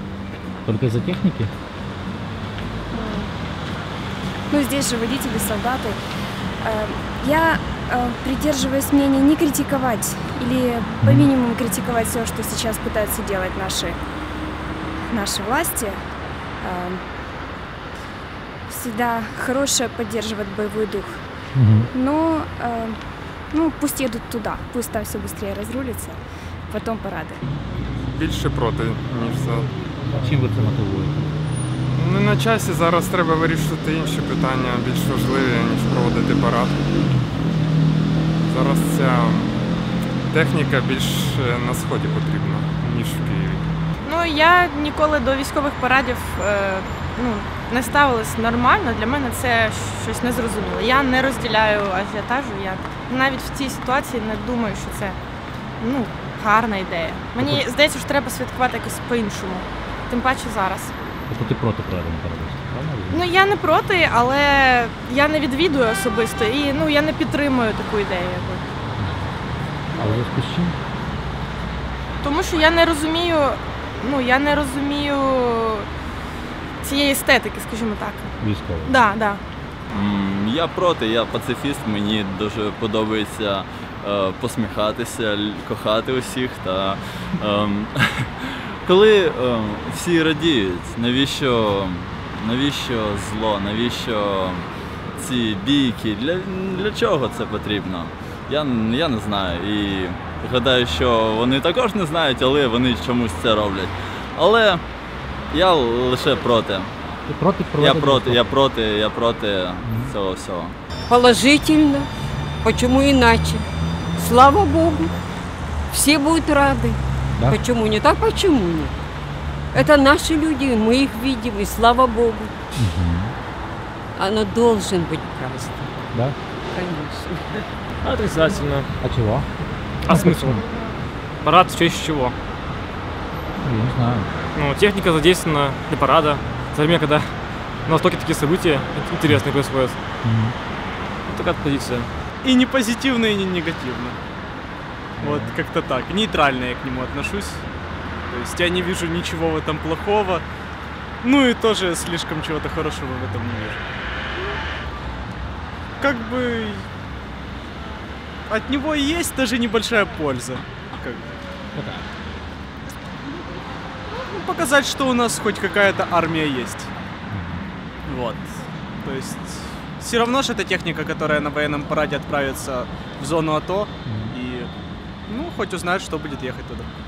Только из-за техники? Ну, здесь же водители, солдаты. Э, Я э, придерживаюсь мнения не критиковать или по минимуму критиковать все, что сейчас пытаются делать наши, наши власти э, всегда хорошее поддерживать боевой дух. Угу. Но э, ну, пусть едут туда, пусть там все быстрее разрулится, потом парады. Більше проти, ніж за. Чим ви це мотивуєте? Ну, на часі зараз треба вирішити інші питання, більш важливі, ніж проводити парад. Зараз ця техніка більш е, на сході потрібна, ніж в Києві. Ну я ніколи до військових парадів е, ну, не ставилась нормально. Для мене це щось незрозуміле. Я не розділяю ажіотажу. Я навіть в цій ситуації не думаю, що це ну, гарна ідея. Мені здається, що треба святкувати якось по-іншому. Тим паче зараз. Тобто ти проти проведення парадоксу, правильно? Ну я не проти, але я не відвідую особисто і ну я не підтримую таку ідею. Якби. А у з чим? Тому що я не розумію, ну я не розумію цієї естетики, скажімо так. Військово. Да, да. Я проти, я пацифіст, мені дуже подобається е, посміхатися, кохати усіх. Та ем, коли ем, всі радіють, навіщо, навіщо зло, навіщо ці бійки? Для, для чого це потрібно? Я, я не знаю. І Гадаю, що вони також не знають, але вони чомусь це роблять. Але я лише проти. Ти проти Я проведення проти, я проти, я проти цього всього. Положительно. Почему иначе? Слава Богу. Всі будуть раді. Да? почому не так? Почему нет? Это наши люди, ми їх видим, і слава Богу. Оно должен бути праздник, Да? конечно. Отрицательно. А чого? А смысл? Парад в честь чего? Я не знаю. Ну, техника задействована для парада. То время, когда на Востоке такие события интересные происходят. Мгм. Вот такая позиция. и не позитивно, и не негативно. Вот как-то так. Нейтрально я к нему отношусь. То есть я не вижу ничего в этом плохого. Ну и тоже слишком чего-то хорошего в этом не вижу. Как бы от него и есть даже небольшая польза. Как. Какая? Ну, показать, что у нас хоть какая-то армия есть. Вот. То есть все равно же это техника, которая на военном параде отправится в зону АТО и ну, хоть узнать, что будет ехать туда.